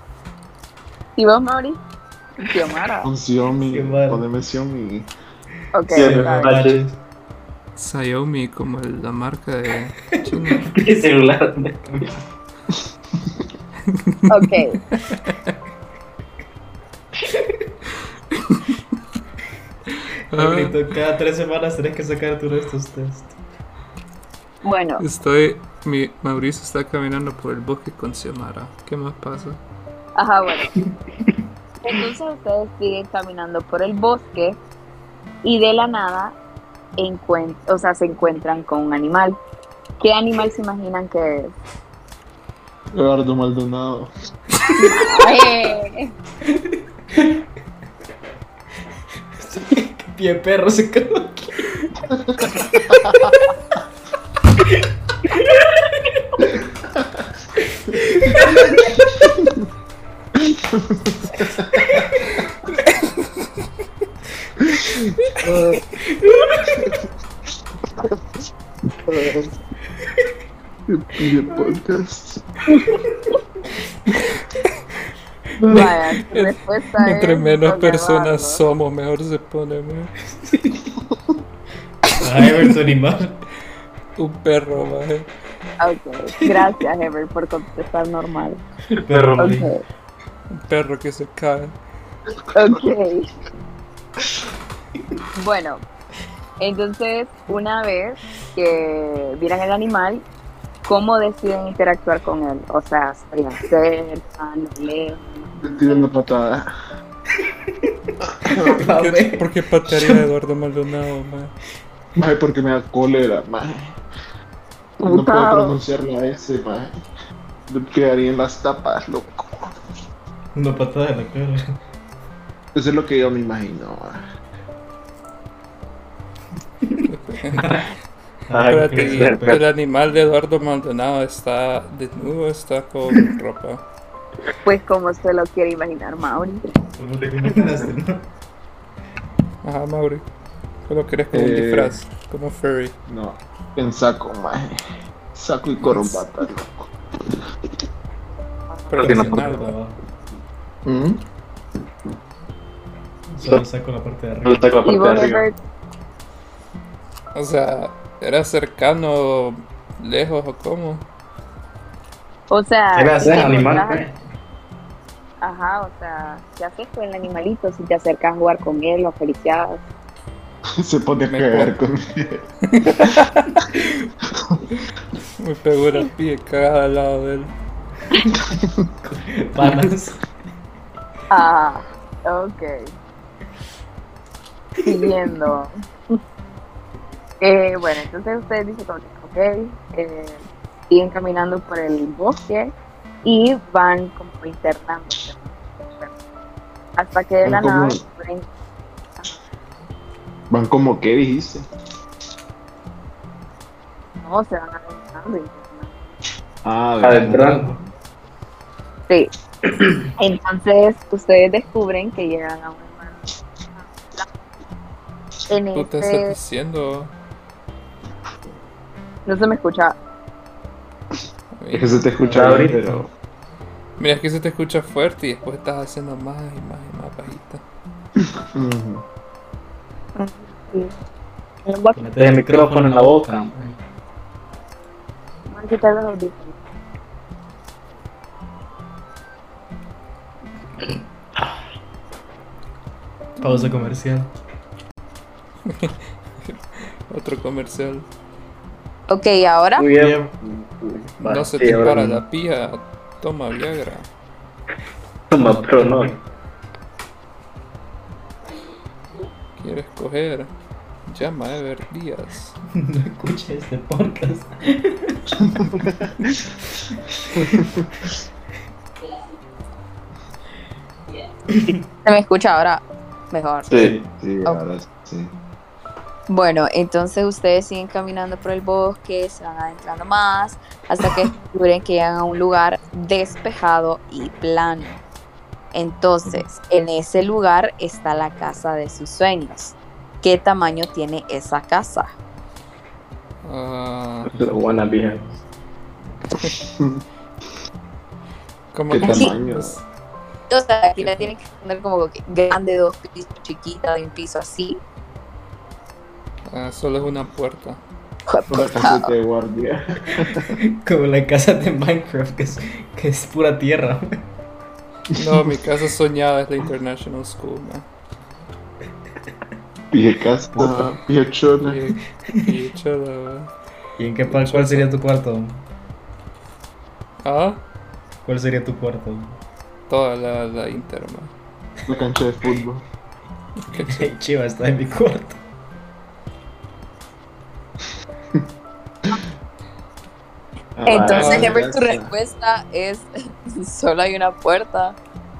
¿Y vos, Mauri? Xiomara. Con Xiaomi. Xiomara. Poneme Xiaomi. Ok, Sí, está bien. macho. Xiaomi como la marca de China. Mi celular. Ok. Ah, Pablito, cada tres semanas tenés que sacar tú de estos test. Bueno, Ah, estoy. Mi, Mauricio está caminando por el bosque con Xiomara. ¿Qué más pasa? ajá, bueno. Entonces ustedes siguen caminando por el bosque y de la nada encuent o sea, se encuentran con un animal. ¿Qué animal se imaginan que es? Eduardo Maldonado. Eh, Pie de perro se quedó aquí. Y el podcast. vaya, su respuesta es Entre menos Don personas Eduardo. somos, mejor se pone. mae. Ay, Everton animal. Un perro, mae. Ok, gracias, Ever, por contestar normal. Perro Ok, Un perro que se cae. ok. Bueno, entonces, una vez que miran el animal, ¿cómo deciden interactuar con él? O sea, se acercan, lo leen. Le tiran la patada. ¿Por qué, por qué patearía a Eduardo Maldonado, mae? Maje, porque me da cólera, maje. No puedo Putao. pronunciar la S, maje. Me quedaría en las tapas, loco. Una patada en la cara. Eso es lo que yo me imagino, maje. Ay, Espérate, qué ¿y suerte. el animal de Eduardo Maldonado está desnudo, está con ropa. Pues como se lo quiere imaginar Mauri. Solo te imaginaste, ¿no? Ajá, Mauri. Solo querés como un Eh. disfraz, como furry. No, en saco, maje. Saco y corbata, loco. Pero que no- Profesional, va. ¿Mm? Solo saco la parte de No le arriba. toco la Y parte de vos, arriba. Robert, O sea, ¿era cercano, lejos o cómo? o sea, ¿Qué le haces, te Ah, animal? encontrás- pues? Ajá, o sea, ¿qué haces con el animalito si te acercas a jugar con él o acariciadas? Se pone a Me cagar pongo. con Me pegó el pie cagada al lado de él. Panas. Ah, ok. Siguiendo. Eh, bueno, entonces ustedes dicen, como que, ok, eh, siguen caminando por el bosque y van como internándose. Hasta que de la Van como- nada ven- Van como, ¿qué dijiste? no se van adentrando. internando. Ah, Adentrando. Sí. Entonces ustedes descubren que llegan a un en ¿Tú te estás este diciendo? no se me escucha Es que se te Ah, escucha bien, ahorita. pero... Mira, es que se te escucha fuerte y después estás haciendo más y más y más bajita. Ujú. Metes el micrófono en la boca. Voy a quitar los audífonos. Pausa comercial. Otro comercial. Ok, ahora. Muy bien. Vale, no se sí, te ahora para no. la pija. Toma Viagra. Toma, pero no. ¿Quieres coger? Llama a Ever Díaz. No escuche este podcast. Se me escucha ahora mejor. Sí. Sí, Oh. ahora sí. Bueno, entonces ustedes siguen caminando por el bosque, se van adentrando más, hasta que descubren que llegan a un lugar despejado y plano. Entonces, en ese lugar está la casa de sus sueños. ¿Qué tamaño tiene esa casa? Ah, Lo wannabe. ¿Cómo ¿Qué que- tamaño? O sea, aquí la tienen que poner como que grande, dos pisos, chiquita, de un piso así. Ah, solo es una puerta. Una casita de guardia. Como la casa de Minecraft, que es, que es pura tierra. No, mi casa soñada es la International School, man. Ah. Pije casa, pije chona. Y- y chola, man. ¿Y en qué par- cuál sería tu cuarto? Ah, ¿Cuál sería tu cuarto? toda la, la Inter, man. La cancha de fútbol. Qué ch- Hey, Chiva, está en mi cuarto. Ah, Entonces, vale, Herbert, tu gracias. respuesta es: solo hay una puerta.